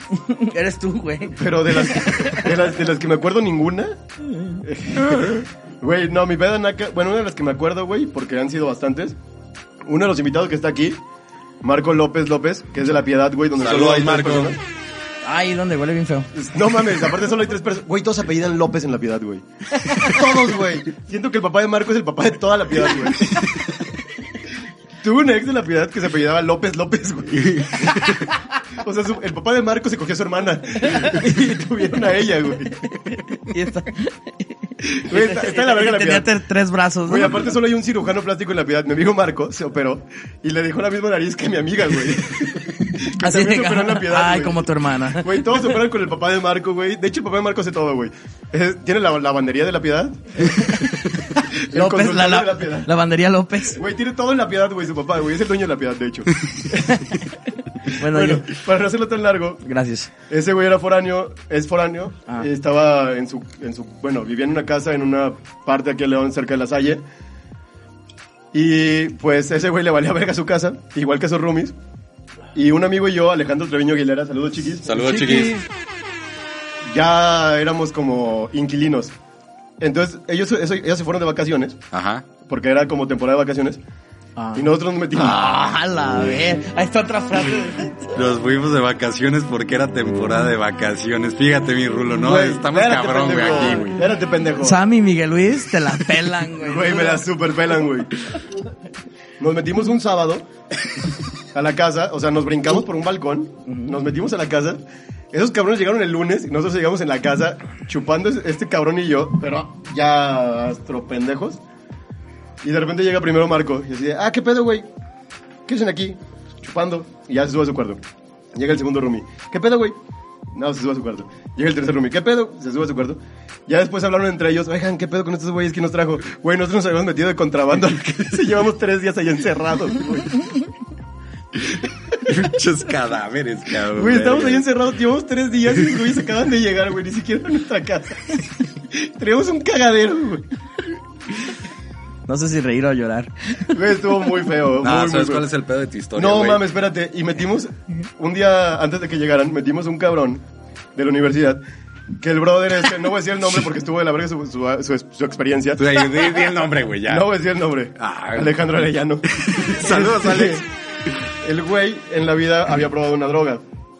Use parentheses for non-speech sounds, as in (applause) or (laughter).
Eres tú, güey. Pero de las, de las, de las que (laughs) me acuerdo ninguna. (laughs) Güey, no, mi peda naca. Bueno, una de las que me acuerdo, güey, porque han sido bastantes. Uno de los invitados que está aquí, Marco López López, que es de La Piedad, güey, donde solo Saludos, hay tres Marco. personas. Ay, donde huele bien feo. No mames, aparte solo hay tres personas. Güey, todos apellidan López en La Piedad, güey. (laughs) Todos, güey. Siento que el papá de Marco es el papá de toda La Piedad, güey. Tuve un ex de La Piedad que se apellidaba López López, güey. O sea, su- el papá de Marco se cogió a su hermana. Y tuvieron a ella, güey. Y está, Güey, está, está de la verga la Tenía piedad. ter- tres brazos. Güey, ¿no? aparte solo hay un cirujano plástico en la piedad. Mi amigo Marco se operó y le dejó la misma nariz que mi amiga, güey. Que Así también de se operó en la piedad. Ay, güey. como tu hermana. Güey, todos se operan con el papá de Marco, güey. De hecho, el papá de Marco hace todo, güey. Es- Tiene la lavandería de la (laughs) piedad. El López, la, consultorio la, de la piedad. lavandería López. Güey, tiene todo en la piedad, güey, su papá, güey. Es el dueño de la piedad, (laughs) de hecho. Bueno, bueno, yo- para no hacerlo tan largo, gracias. Ese güey era foráneo, es foráneo, Ah. y estaba en su, en su, bueno, vivía en una casa en una parte aquí en León, cerca de La Salle. Y pues ese güey le valía verga su casa, igual que a sus roomies. Y un amigo y yo, Alejandro Treviño Aguilera, saludos chiquis. Saludos, chiquis. Ya éramos como inquilinos. Entonces, ellos, eso- ellos se fueron de vacaciones, Ajá. porque era como temporada de vacaciones. Ah. Y nosotros nos metimos. Ah, la ver. Ahí está otra frase. Nos fuimos de vacaciones porque era temporada de vacaciones. Fíjate, mi rulo, ¿no? Güey, Estamos espérate, cabrón, güey, pendejo. aquí, güey. (laughs) Espérate, pendejo. Sammy y Miguel Luis te la pelan, güey. Güey, me la super pelan, güey. Nos metimos un sábado a la casa, o sea, nos brincamos por un balcón, nos metimos a la casa. Esos cabrones llegaron el lunes y nosotros llegamos en la casa chupando es- este cabrón y yo, pero ya astropendejos. Y de repente llega primero Marco y así, de, ah, qué pedo, güey. ¿Qué hacen aquí? Chupando. Y ya se sube a su cuarto. Llega el segundo roomie. ¿Qué pedo, güey? No, se sube a su cuarto. Llega el tercer roomie. ¿Qué pedo? Se sube a su cuarto. Ya después hablaron entre ellos. Oigan, ¿qué pedo con estos güeyes que nos trajo? Güey, nosotros nos habíamos metido de contrabando. (laughs) Se llevamos tres días ahí encerrados, güey. Muchos cadáveres, cabrón. Güey, estamos ahí verga. encerrados. Llevamos tres días y los güeyes acaban de llegar, güey. Ni siquiera a nuestra casa. (laughs) Tenemos un cagadero, güey. No sé si reír o llorar. Güey, estuvo muy feo. No, muy, muy ¿sabes feo. cuál es el pedo de tu historia? No güey? mames, espérate. Y metimos, un día antes de que llegaran, metimos un cabrón de la universidad. Que el brother este, no voy a decir el nombre porque estuvo de la verga su, su, su- su experiencia. Tú ahí, di, di el nombre, güey, ya. No voy a decir el nombre. Ah. Alejandro Arellano. (laughs) Este, Saludos, Alex. El güey en la vida había probado una droga.